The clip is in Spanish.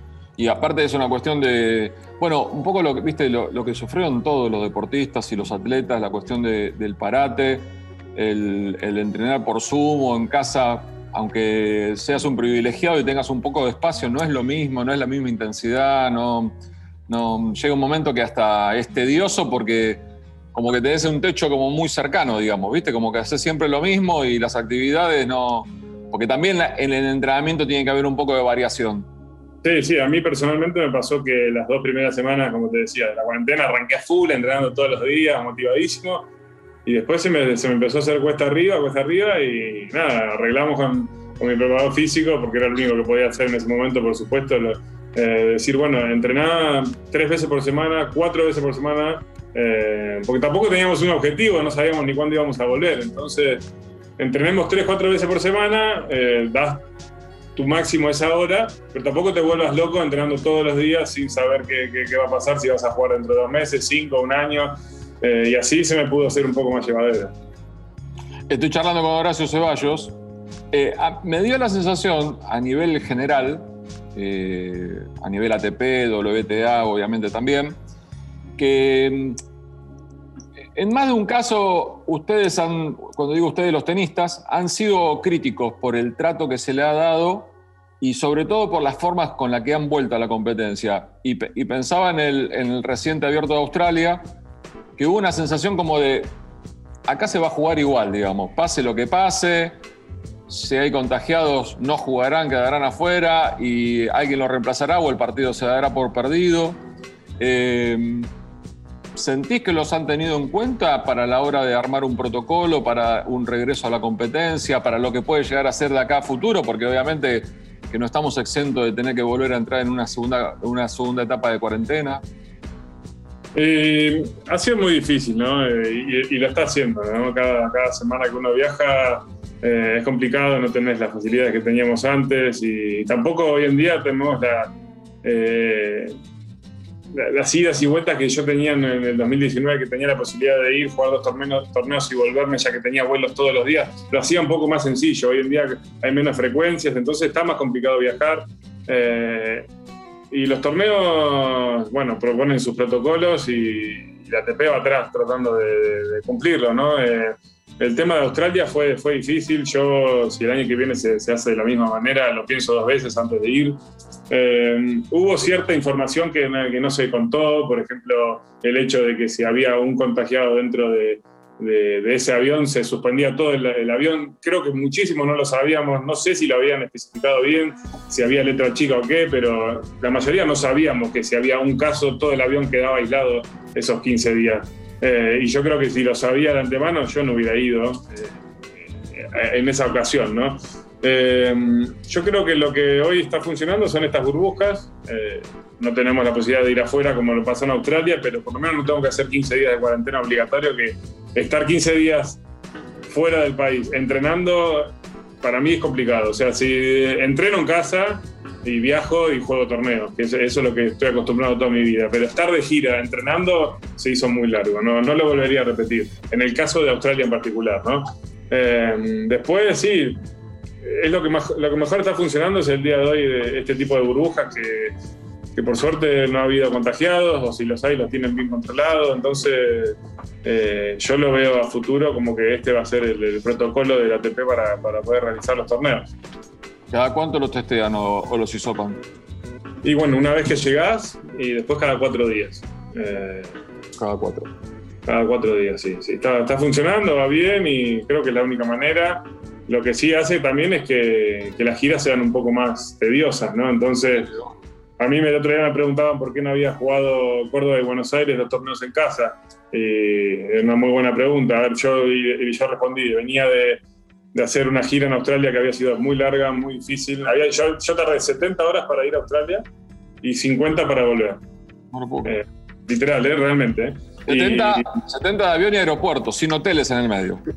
Y aparte es una cuestión de, bueno, un poco lo, ¿viste? Lo, que sufrieron todos los deportistas y los atletas, la cuestión del parate, el, entrenar por Zoom o en casa, aunque seas un privilegiado y tengas un poco de espacio, no es lo mismo, no es la misma intensidad, no, no llega un momento que hasta es tedioso porque como que te des un techo como muy cercano, digamos, ¿viste? Como que haces siempre lo mismo y las actividades no porque también en el entrenamiento tiene que haber un poco de variación. Sí, sí, a mí personalmente me pasó que las dos primeras semanas, como te decía, de la cuarentena arranqué a full, entrenando todos los días, motivadísimo. Y después se me, se me empezó a hacer cuesta arriba, cuesta arriba y nada, arreglamos con, con, mi preparador físico, porque era lo único que podía hacer en ese momento, por supuesto. Eh, decir, bueno, entrenaba tres veces por semana, cuatro veces por semana, eh, porque tampoco teníamos un objetivo, no sabíamos ni cuándo íbamos a volver. Entonces, entrenemos 3, 4 veces por semana, eh, das tu máximo esa hora, pero tampoco te vuelvas loco entrenando todos los días sin saber qué, va a pasar, si vas a jugar dentro de dos meses, cinco, un año, eh, y así se me pudo hacer un poco más llevadera. Estoy charlando con Horacio Ceballos. Eh, me dio la sensación, a nivel general, a nivel ATP, WTA, obviamente también, que en más de un caso, ustedes han, cuando digo ustedes los tenistas, han sido críticos por el trato que se le ha dado y sobre todo por las formas con las que han vuelto a la competencia. Y, pensaba en el, reciente abierto de Australia, que hubo una sensación como de, acá se va a jugar igual, digamos, pase lo que pase, si hay contagiados no jugarán, quedarán afuera y alguien los reemplazará o el partido se dará por perdido. Eh, ¿Sentís que los han tenido en cuenta para la hora de armar un protocolo, para un regreso a la competencia, para lo que puede llegar a ser de acá a futuro? Porque obviamente que no estamos exentos de tener que volver a entrar en una segunda, una segunda etapa de cuarentena. Eh, ha sido muy difícil, ¿no? Eh, y, lo está haciendo, ¿no? Cada, cada semana que uno viaja eh, es complicado, no tenés las facilidades que teníamos antes y tampoco hoy en día tenemos la las idas y vueltas que yo tenía en el 2019, que tenía la posibilidad de ir, jugar dos torneos, torneos y volverme, ya que tenía vuelos todos los días, lo hacía un poco más sencillo. Hoy en día hay menos frecuencias, entonces está más complicado viajar. Eh, y los torneos, bueno, proponen sus protocolos y, la ATP va atrás tratando de, cumplirlo, ¿no? Eh, el tema de Australia fue, fue difícil. Yo, si el año que viene se, se, hace de la misma manera, lo pienso dos veces antes de ir. Eh, hubo cierta información que, que, no se contó, por ejemplo, el hecho de que si había un contagiado dentro de, ese avión se suspendía todo el, avión. Creo que muchísimos no lo sabíamos, no sé si lo habían especificado bien, si había letra chica o qué, pero la mayoría no sabíamos que si había un caso todo el avión quedaba aislado esos 15 días. Eh, y yo creo que si lo sabía de antemano yo no hubiera ido eh, en esa ocasión, ¿no? Eh, yo creo que lo que hoy está funcionando son estas burbujas. Eh, no tenemos la posibilidad de ir afuera como lo pasó en Australia, pero por lo menos no tengo que hacer 15 días de cuarentena obligatorio, que estar 15 días fuera del país entrenando para mí es complicado. O sea, si entreno en casa y viajo y juego torneos, que eso es lo que estoy acostumbrado toda mi vida. Pero estar de gira entrenando se hizo muy largo, no, no lo volvería a repetir. En el caso de Australia en particular, ¿no? Eh, después, sí, es lo que, lo que mejor está funcionando es el día de hoy de este tipo de burbujas que, que por suerte no ha habido contagiados o si los hay los tienen bien controlados. Entonces eh, yo lo veo a futuro como que este va a ser el, protocolo de la ATP para, para, poder realizar los torneos. ¿Cada cuánto los testean o, los hisopan? Y bueno, una vez que llegás y después cada cuatro días. Eh, cada cuatro. Cada cuatro días, sí. sí. Está, está funcionando, va bien y creo que es la única manera. Lo que sí hace también es que, las giras sean un poco más tediosas, ¿no? Entonces, a mí el otro día me preguntaban por qué no había jugado Córdoba y Buenos Aires los torneos en casa. es una muy buena pregunta. A ver, yo, y, yo respondí, venía de, hacer una gira en Australia que había sido muy larga, muy difícil. yo, tardé 70 horas para ir a Australia y 50 para volver. Eh, literal, ¿eh? realmente. 70, ¿eh? 70 de avión y aeropuerto, sin hoteles en el medio.